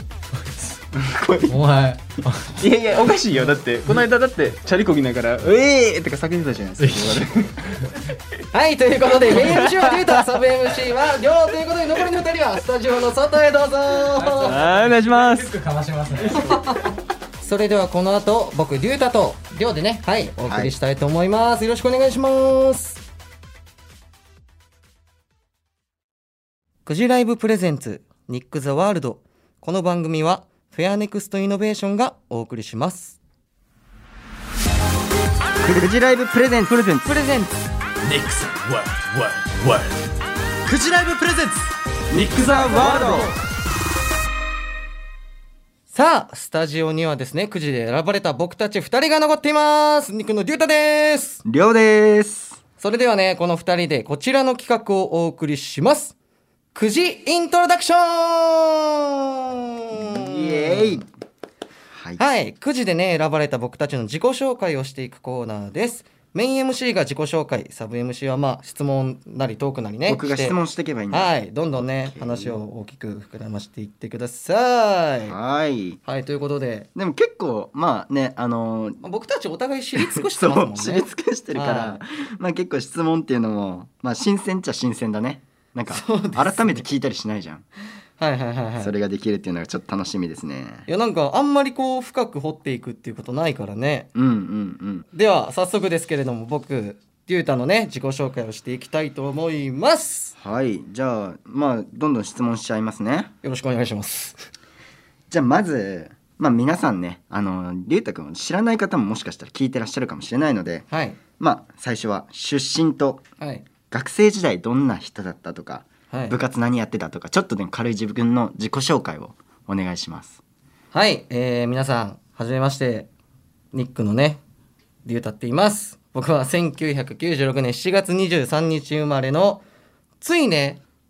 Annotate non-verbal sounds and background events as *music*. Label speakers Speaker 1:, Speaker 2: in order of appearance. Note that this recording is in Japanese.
Speaker 1: お前
Speaker 2: いやいやおかしいよだってこの間だってチャリこぎながら「うえー!」ってか叫んでたじゃないですか
Speaker 3: はいということでメイン MC はデュータサブ MC はりょうということで残りの2人はスタジオの外へどうぞ
Speaker 2: はいお願いしま
Speaker 1: ックかましますね
Speaker 3: それではこの後僕リュウタとリョウでねはいお送りしたいと思います、よろしくお願いしますクジライブプレゼンツニック・ザ・ワールドこの番組はフェアネクストイノベーションがお送りします
Speaker 4: 9時ライブプレゼンプレゼン
Speaker 3: プレゼンツ
Speaker 1: ニックスワールドワールドワールドクジライブプレゼンツニックザワール
Speaker 3: さあスタジオにはですねくじで選ばれた僕たち2人が残っていますニックのリュウタです
Speaker 4: りょうです
Speaker 3: それではね、この二人でこちらの企画をお送りします。くじイントロダクショ
Speaker 4: イ
Speaker 3: ン
Speaker 4: エーイはい、
Speaker 3: はい、くじでね、選ばれた僕たちの自己紹介をしていくコーナーです。メイン MC が自己紹介、サブ MC はまあ質問なりトークなりね。
Speaker 4: 僕が
Speaker 3: して
Speaker 4: 質問していけばいいんだ
Speaker 3: はい、どんどんね、
Speaker 4: OK
Speaker 3: 話を大きく膨らましていってください。
Speaker 4: はい
Speaker 3: はい、ということで、
Speaker 4: でも結構まあねあのー
Speaker 3: まあ僕たちお互い知り尽くして
Speaker 4: *laughs* そ
Speaker 3: ますもん
Speaker 4: う
Speaker 3: ね。
Speaker 4: 知り尽くしてるから、
Speaker 3: は
Speaker 4: まあ結構質問っていうのもまあ新鮮っちゃ新鮮だねなんか
Speaker 3: そうですね
Speaker 4: 改めて聞いたりしないじゃん、
Speaker 3: はいはいはいはい。
Speaker 4: それができるっていうのがちょっと楽しみですね
Speaker 3: いやなんかあんまりこう深く掘っていくっていうことないからね。
Speaker 4: うんうん
Speaker 3: では早速ですけれども僕デュータのね自己紹介をしていきたいと思います
Speaker 4: うんはいじゃあまあどんどん質問しちゃいますね
Speaker 3: よろしくお願いします
Speaker 4: じゃあまずまあ皆さんねあのりゅうたくんを知らない方ももしかしたら聞いてらっしゃるかもしれないので
Speaker 3: はい
Speaker 4: まあ最初は出身と
Speaker 3: はい
Speaker 4: 学生時代どんな人だったとか、
Speaker 3: はい
Speaker 4: 部活何やってたとかちょっとでも軽い自分の自己紹介をお願いします
Speaker 3: はい、えー、皆さんはじめましてニックのねデュータって言います僕は1996年7月23日生まれのついね